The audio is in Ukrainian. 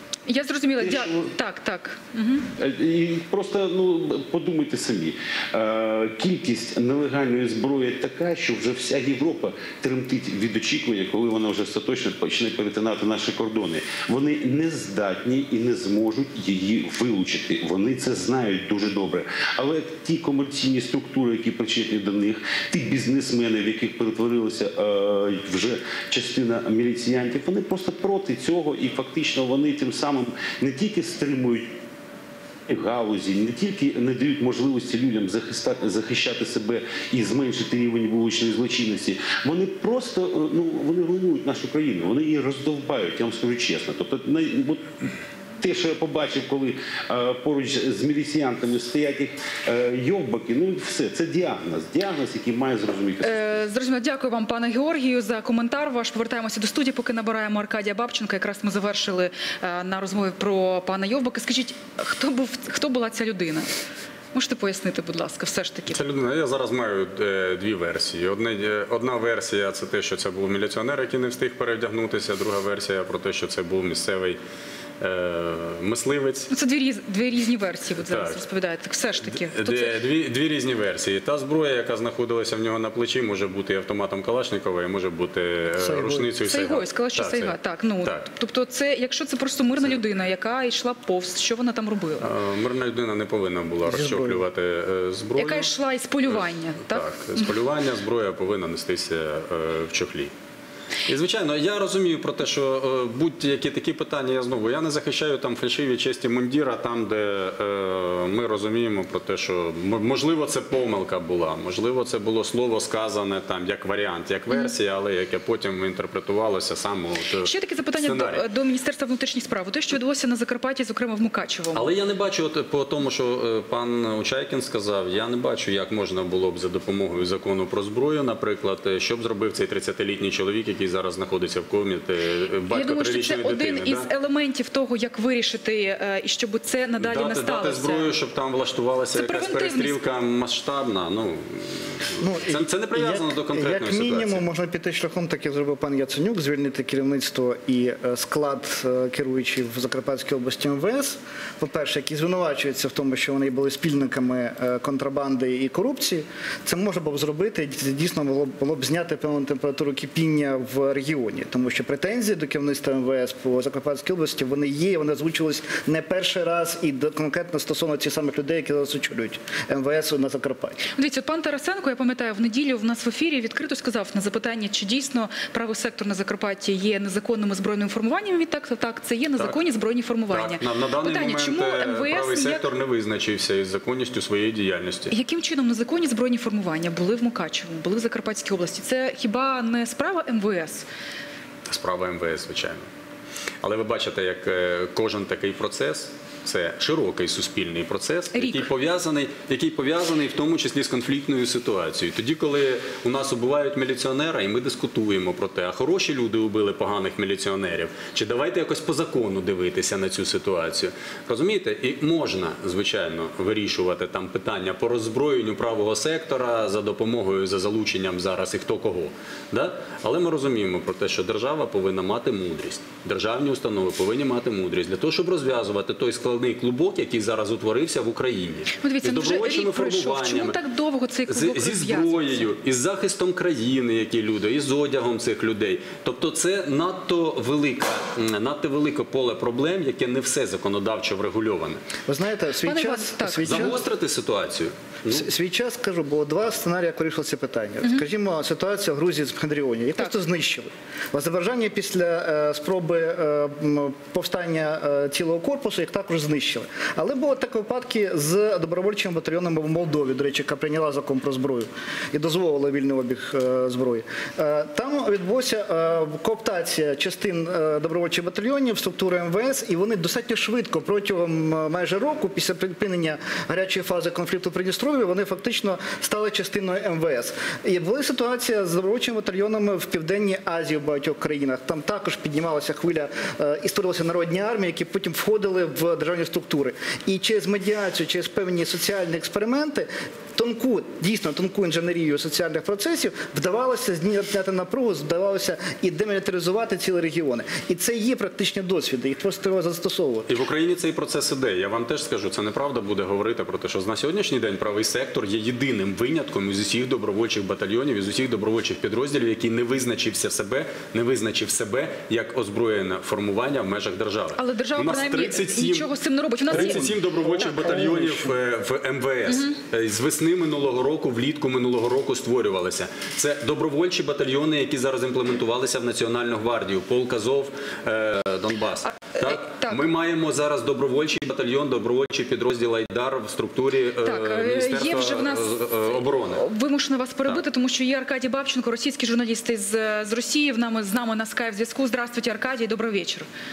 Я зрозуміла. Те, Дя... що- Так, так. Е, І просто ну подумайте самі. Е, кількість нелегальної зброї така, що вже вся Європа тремтить від очікування, коли вона вже остаточно почне перетинати наші кордони. Вони не здатні і не зможуть її вилучити. Вони це знають дуже добре. Але ті комерційні структури, які причетні до них, ті бізнесмени, в яких перетворилася е, вже частина міліціянтів, вони просто проти цього, і фактично вони тим самим не тільки стримують галузі, не тільки не дають можливості людям захищати себе і зменшити рівень вуличної злочинності. Вони просто е, ну вони руйнують нашу країну, вони її роздовбають. Я вам скажу чесно. Тобто, от те, що я побачив, коли е, поруч з міліціянтами стоять їх е, йовбаки, ну все, це діагноз. Діагноз, який має зрозуміти. Е, Зрозуміло, дякую вам, пане Георгію, за коментар. Ваш повертаємося до студії, поки набираємо Аркадія Бабченка. Якраз ми завершили на розмові про пана Йовбака. Скажіть, хто був хто була ця людина? Можете пояснити, будь ласка, все ж таки. Ця людина, я зараз маю е, дві версії. Одне, одна версія це те, що це був міліціонер, який не встиг перевдягнутися. Друга версія про те, що це був місцевий мисливець. Ну, це дві різ дві різні версії. Ви зараз Так. розповідаєте. Так все ж таки, Дві, це? дві, дві різні версії. Та зброя, яка знаходилася в нього на плечі, може бути автоматом Калашникова, і може бути е, Сайгою. рушницею Сайга. Сайгой, сказала, що Так, Сайга. це- Так, ну так. тобто, це якщо це просто мирна людина, яка йшла повз, що вона там робила? Е, Мирна людина не повинна була розчоплювати е, зброю. Яка йшла із полювання, так? Так, з полювання зброя повинна нестися е, в чохлі. І звичайно, я розумію про те, що е, будь-які такі питання, я знову я не захищаю там фальшиві честі мундіра, там, де е, ми розуміємо про те, що можливо це помилка була, можливо, це було слово сказане там як варіант, як версія, але яке потім інтерпретувалося саме от, е, Ще таке запитання до, до Міністерства внутрішніх справ. Те, що відбулося на Закарпатті, зокрема в Мукачевому. Але я не бачу, от по тому, що пан Учайкін сказав, я не бачу, як можна було б за допомогою закону про зброю, наприклад, що б зробив цей 30-літній чоловік, який зараз знаходиться в комі, е, Я думаю, що це один із да? елементів того, як вирішити е, і щоб це надалі не сталося. дати зброю, щоб там влаштувалася Це якась перестрілка масштабна. Ну, Ну, це, це не прив'язано як, до конкретної Як мінімум, можна піти шляхом, так як зробив пан Яценюк, звільнити керівництво і е, склад керуючий в Закарпатській області МВС. По-перше, які звинувачуються в тому, що вони були спільниками контрабанди і корупції. Це можна було б зробити. дійсно було б, було б зняти певну температуру кипіння в регіоні, тому що претензії до керівництва МВС по Закарпатській області вони є. Вони озвучувались не перший раз і до- конкретно стосовно цих самих людей, які зараз очолюють МВС на Закарпатті. Дивіться, пан Тарасенко, я пам'ятаю, в неділю в нас в ефірі відкрито сказав на запитання, чи дійсно правий сектор на Закарпатті є незаконними збройними формуваннями. Він так, так, це є незаконні збройні формування. Так, на, на даний Питання, момент чому е, МВС правий сектор не визначився із законністю своєї діяльності. Яким чином незаконні збройні формування були в Мукачевому, були в Закарпатській області? Це хіба не справа МВС? Справа МВС, звичайно. Але ви бачите, як е, кожен такий процес. Це широкий суспільний процес, Рік. який пов'язаний, який пов'язаний в тому числі з конфліктною ситуацією. Тоді, коли у нас убивають міліціонера, і ми дискутуємо про те, а хороші люди убили поганих міліціонерів, чи давайте якось по закону дивитися на цю ситуацію. Розумієте, і можна звичайно вирішувати там питання по роззброєнню правого сектора за допомогою за залученням зараз і хто кого. Да? Але ми розуміємо про те, що держава повинна мати мудрість. Державні установи повинні мати мудрість для того, щоб розв'язувати той складний клубок, який зараз утворився в Україні. Ну, дивіться, ну вже добровольчими рік пройшов. Чому так довго цей з- клубок зі зброєю, із захистом країни, які люди, із одягом цих людей. Тобто, це надто велика, надто велике поле проблем, яке не все законодавчо врегульоване. Ви знаєте, свій Пане час, так. свій час, Загострити ситуацію. Ну, Свій час скажу, було два сценарії, як вирішили це питання. Скажімо, ситуація в Грузії з Пхендріоні. Їх просто знищили. В Азербайджані після е, спроби е, повстання е, цілого корпусу їх також знищили. Але були так випадки з добровольчими батальйонами в Молдові, до речі, яка прийняла закон про зброю і дозволила вільний обіг зброї. Там відбулася кооптація частин добровольчих батальйонів в структуру МВС, і вони достатньо швидко протягом майже року, після припинення гарячої фази конфлікту в Придністров'ї, вони фактично стали частиною МВС. І була ситуація з добровольчими батальйонами в Південній Азії в багатьох країнах. Там також піднімалася хвиля е, і створилися народні армії, які потім входили в державні структури. І через медіацію, через певні соціальні експерименти. Тонку, дійсно тонку інженерію соціальних процесів вдавалося зняти напругу, вдавалося і демілітаризувати цілі регіони. І це є практичні досвіди, їх просто треба застосовувати. І в Україні цей процес іде. Я вам теж скажу, це неправда буде говорити про те, що на сьогоднішній день правий сектор є єдиним винятком із усіх добровольчих батальйонів, із усіх добровольчих підрозділів, який не визначився себе, не визначив себе як озброєне формування в межах держави. Але держава У нас принаймні 37 нічого з цим не робить. У нас є 37 добровольчих батальйонів е, в МВС Е, з весни минулого року, влітку минулого року створювалися. Це добровольчі батальйони, які зараз імплементувалися в Національну гвардію, полк Азов, е, Донбас. е, Так? так. ми маємо зараз добровольчий батальйон, добровольчий підрозділ Айдар в структурі е, Так, є Міністерства вже в нас оборони. Вимушена вас перебити, тому що є Аркадій Бабченко, російський журналіст із з Росії. В нами з нами на скайп зв'язку. Здравствуйте, Аркадій. Добрий вечір.